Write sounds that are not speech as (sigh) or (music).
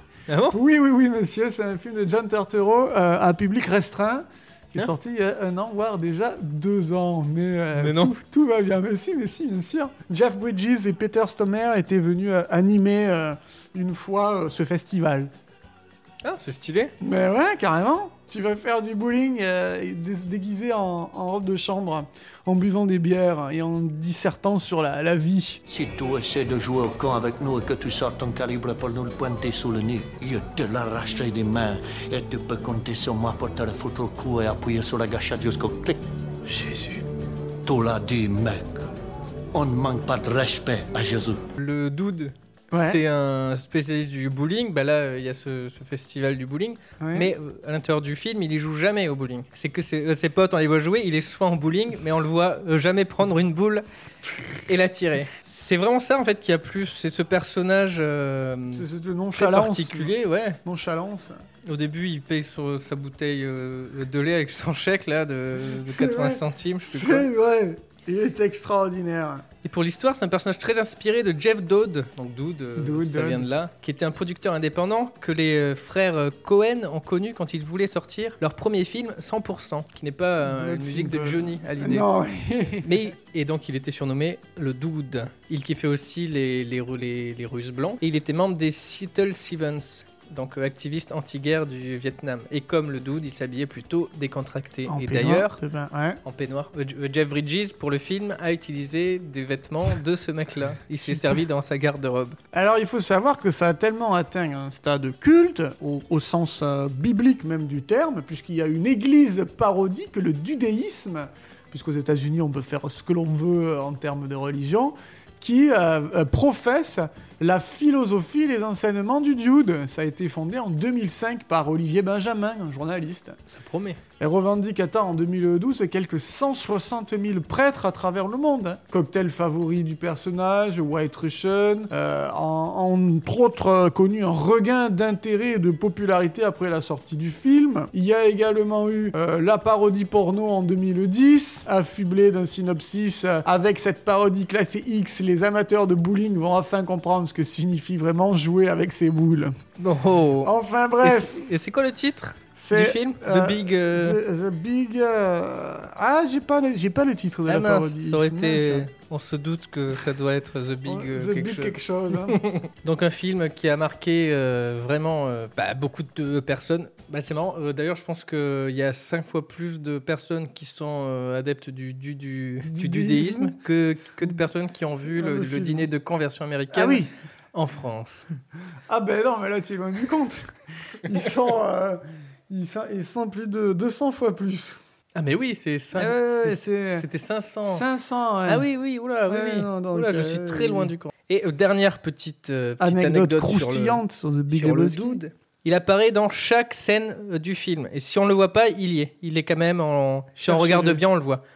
Ah bon oui, oui, oui, monsieur. C'est un film de John Turturro euh, à public restreint. Qui est Hein sorti il y a un an, voire déjà deux ans. Mais, euh, Mais non. Tout, tout va bien. Mais si, mais si, bien sûr. Jeff Bridges et Peter Stommer étaient venus euh, animer euh, une fois euh, ce festival. Ah, c'est stylé. Mais ouais, carrément. Tu vas faire du bowling euh, et dé- déguisé en, en robe de chambre, en buvant des bières et en dissertant sur la, la vie. Si tu essaies de jouer au camp avec nous et que tu sors ton calibre pour nous le pointer sous le nez, je te l'arracherai des mains et tu peux compter sur moi pour te le foutre au cou et appuyer sur la gâchette jusqu'au clic. Jésus. Tu l'as dit, mec. On ne manque pas de respect à Jésus. Le Dude, Ouais. c'est un spécialiste du bowling. Bah là, euh, il y a ce, ce festival du bowling. Ouais. Mais euh, à l'intérieur du film, il y joue jamais au bowling. C'est que ses, euh, ses potes, on les voit jouer. Il est souvent en bowling, mais on le voit euh, jamais prendre une boule et la tirer. C'est vraiment ça en fait qui a plu. C'est ce personnage euh, C'est ce très nonchalance. particulier, ouais. Nonchalance. Au début, il paye sur sa bouteille euh, de lait avec son chèque là de, de C'est 80 vrai. centimes, je sais plus quoi. C'est vrai. Il est extraordinaire. Et pour l'histoire, c'est un personnage très inspiré de Jeff Dodd, donc Dood, euh, Dood, ça Dood. vient de là, qui était un producteur indépendant que les euh, frères euh, Cohen ont connu quand ils voulaient sortir leur premier film 100%, qui n'est pas euh, Dood, une musique de c'est Dood. Johnny à l'idée. Non. Mais et donc il était surnommé le Dood. Il kiffait aussi les les, Ru- les, les Russes blancs et il était membre des Seattle Sevens. Donc euh, activiste anti-guerre du Vietnam. Et comme le Dood, il s'habillait plutôt décontracté. En et peignoir, d'ailleurs, de bain, ouais. en peignoir. Euh, Je- Jeff Bridges, pour le film, a utilisé des vêtements de ce mec-là. Il (laughs) s'est servi dans sa garde-robe. Alors il faut savoir que ça a tellement atteint un stade culte, au, au sens euh, biblique même du terme, puisqu'il y a une église parodique, le dudéisme, puisqu'aux États-Unis on peut faire ce que l'on veut euh, en termes de religion, qui euh, euh, professe la philosophie et les enseignements du dude. Ça a été fondé en 2005 par Olivier Benjamin, un journaliste. Ça promet. Elle revendique atteint en 2012 quelques 160 000 prêtres à travers le monde. hein. Cocktail favori du personnage, White Russian, euh, en- entre autres euh, connu un regain d'intérêt et de popularité après la sortie du film. Il y a également eu euh, la parodie porno en 2010, affublée d'un synopsis euh, avec cette parodie classée X, les amateurs de bowling vont enfin comprendre ce que signifie vraiment jouer avec ses boules. Oh. Enfin bref. Et c'est- Et c'est quoi le titre C'est, du film euh, The Big. euh, The, the Big. euh, Ah, j'ai pas, le... j'ai pas le titre de Ah la mince, parodie. ça aurait C'est été. euh, mince. On se doute que ça doit être The Big. euh, The Big quelque chose. (laughs) hein. Donc un film qui a marqué euh, vraiment euh, bah, beaucoup de personnes. Bah, c'est marrant. euh, D'ailleurs, je pense qu'il y a cinq fois plus de personnes qui sont euh, adeptes du, du, du, du Dudéisme. dudéisme que, que de personnes qui ont vu Ah, le, le le film. dîner de conversion américaine Ah oui. en France. ah ben non, mais là, tu es loin du compte. Ils sont. euh, il, sa- il sent plus de 200 fois plus. Ah, mais oui, c'est cinq- Ah ouais, ouais, c'est- c'est- C'était 500. 500, ouais. Ah oui, oui, oula, oui, Ouais, oui. non, donc, Oula, je euh, suis très loin oui. du compte. Et euh, dernière petite, euh, petite Anecdote, anecdote, croustillante sur sur, le, The Big sur le Lebowski. dude. Il apparaît dans chaque scène euh, du film. Et si on le voit pas, il y est. Il est quand même en. Si on Cherchez-le. regarde bien, on le voit.